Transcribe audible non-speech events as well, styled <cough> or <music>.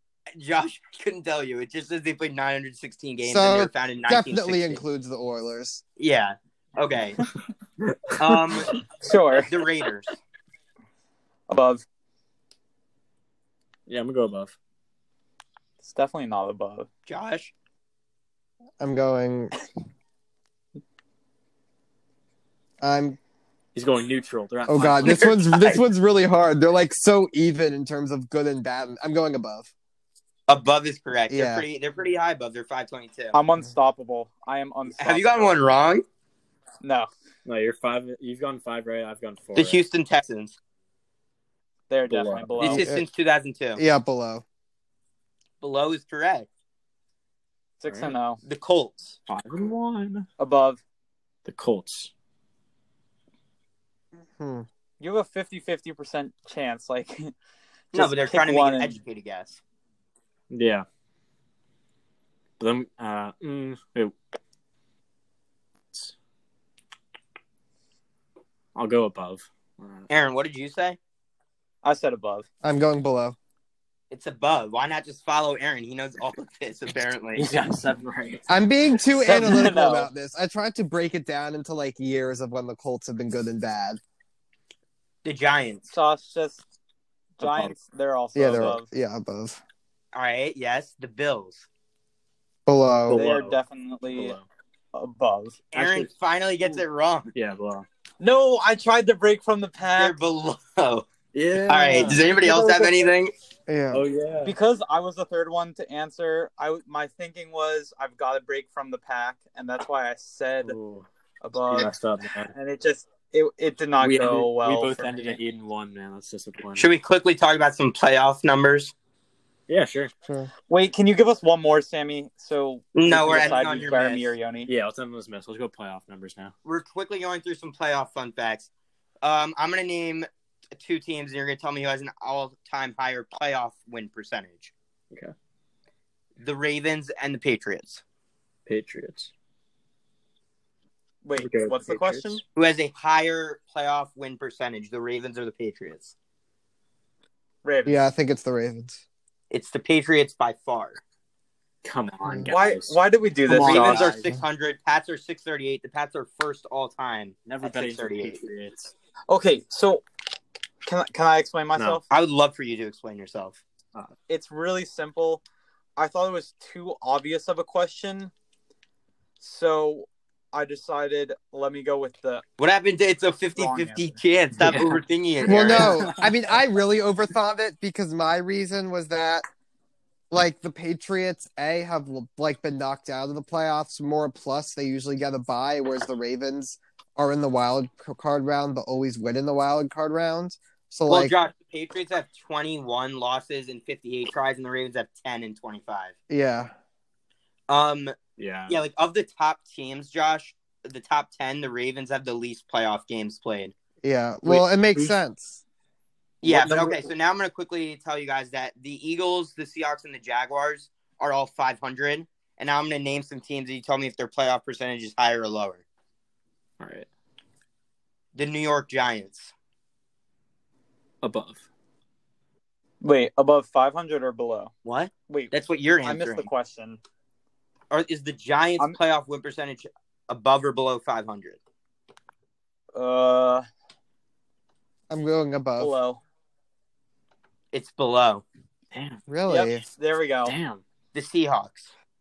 Josh I couldn't tell you. It just says they played 916 games So, and they were founded in Definitely 1960. includes the Oilers. Yeah. <laughs> Okay. um, that. Sure. the Raiders. Above. Yeah, I'm gonna go above. It's definitely not above. Josh, I'm going. I'm. He's going neutral. They're at Oh god, 500. this one's this one's really hard. They're like so even in terms of good and bad. I'm going above. above is correct. They're Yeah. pretty. They're pretty high above. They're 522. I'm unstoppable. I am unstoppable. Have you gotten one wrong? No. No, you're five. You've gone five right. I've gone four. The right. Houston Texans. They're Below. definitely below. This is since 2002. Yeah, below. Below is correct. Six and zero. The Colts. five and one. Above. The Colts. Hmm. You have a 50 percent chance. Like, <laughs> No, just but they're pick trying to make one an and- educated guess. Yeah. But then, uh, mm, wait. I'll go above. Uh, Aaron, what did you say? I said above. I'm going below. It's above. Why not just follow Aaron? He knows all of <laughs> this apparently. He's got seven right. I'm being too Seven analytical and oh. about this. I tried to break it down into like years of when the Colts have been good and bad. The Giants. Sauce just Giants. They're also yeah, they're above. yeah above, All right. Yes. The Bills. below. Below. They're definitely Below. above. Aaron Actually- finally gets it wrong. Yeah, below. No, I tried to break from the They're pack below. All Yeah. right. Does anybody else have anything? Yeah. Oh yeah. because I was the third one to answer. I w- my thinking was I've got to break from the pack, and that's why I said Ooh, you above. messed up, man. And it just it it did not we, go ended- well. we both for ended me. at eight and one, man. That's disappointing. Should we quickly talk about some playoff numbers? Yeah, sure. Sure. Wait, can you give us one more, Sammy? So we No, can we're decide ending on who's your Jeremy miss. or Yoni. Yeah, let's end this mess. Let's go playoff numbers now. We're quickly going through some playoff fun facts. Um, I'm gonna name two teams, and you're gonna tell me who has an all-time higher playoff win percentage. Okay. The Ravens and the Patriots. Patriots. Wait, Okay, what's the Patriots. question? Who has a higher playoff win percentage, the Ravens or the Patriots? Ravens. Yeah, I think it's the Ravens. It's the Patriots by far. Come on, guys. Why why did we do Come this? on, Ravens guys. are 600. Pats are 638. The Pats are first all time. Never At bet against the 638. Patriots. Okay, so can I, can I explain myself? I would love for you to explain yourself. It's really simple. I thought it was too obvious of a question, so I decided let me go with the. What happened to it's a 50 Wrong 50 answer. chance? Stop Yeah. overthinking it. Well, Aaron. no, I mean, I really overthought it because my reason was that, like, the Patriots a have like been knocked out of the playoffs more. Plus, they usually get a bye, whereas the Ravens are in the wild card round, but always win in the wild card round. So, Well, like, Josh, the Patriots have 21 losses and 58 tries, and the Ravens have 10 and 25. yeah, Um, Yeah. yeah, like of the top teams, Josh, the top 10, the Ravens have the least playoff games played. yeah. Well, it makes who's- sense. Yeah, What but number- okay, so now I'm going to quickly tell you guys that the Eagles, the Seahawks, and the Jaguars are all 500. And now I'm going to name some teams and you tell me if their playoff percentage is higher or lower. All right. The New York Giants, Above. Wait, above five hundred or below? what? Wait, That's what you're I missed answering. the question. or is the Giants' I'm- playoff win percentage above or below 500? Uh, I'm going above. below. It's below. Damn. Really? Yep, there we go. Damn. The Seahawks.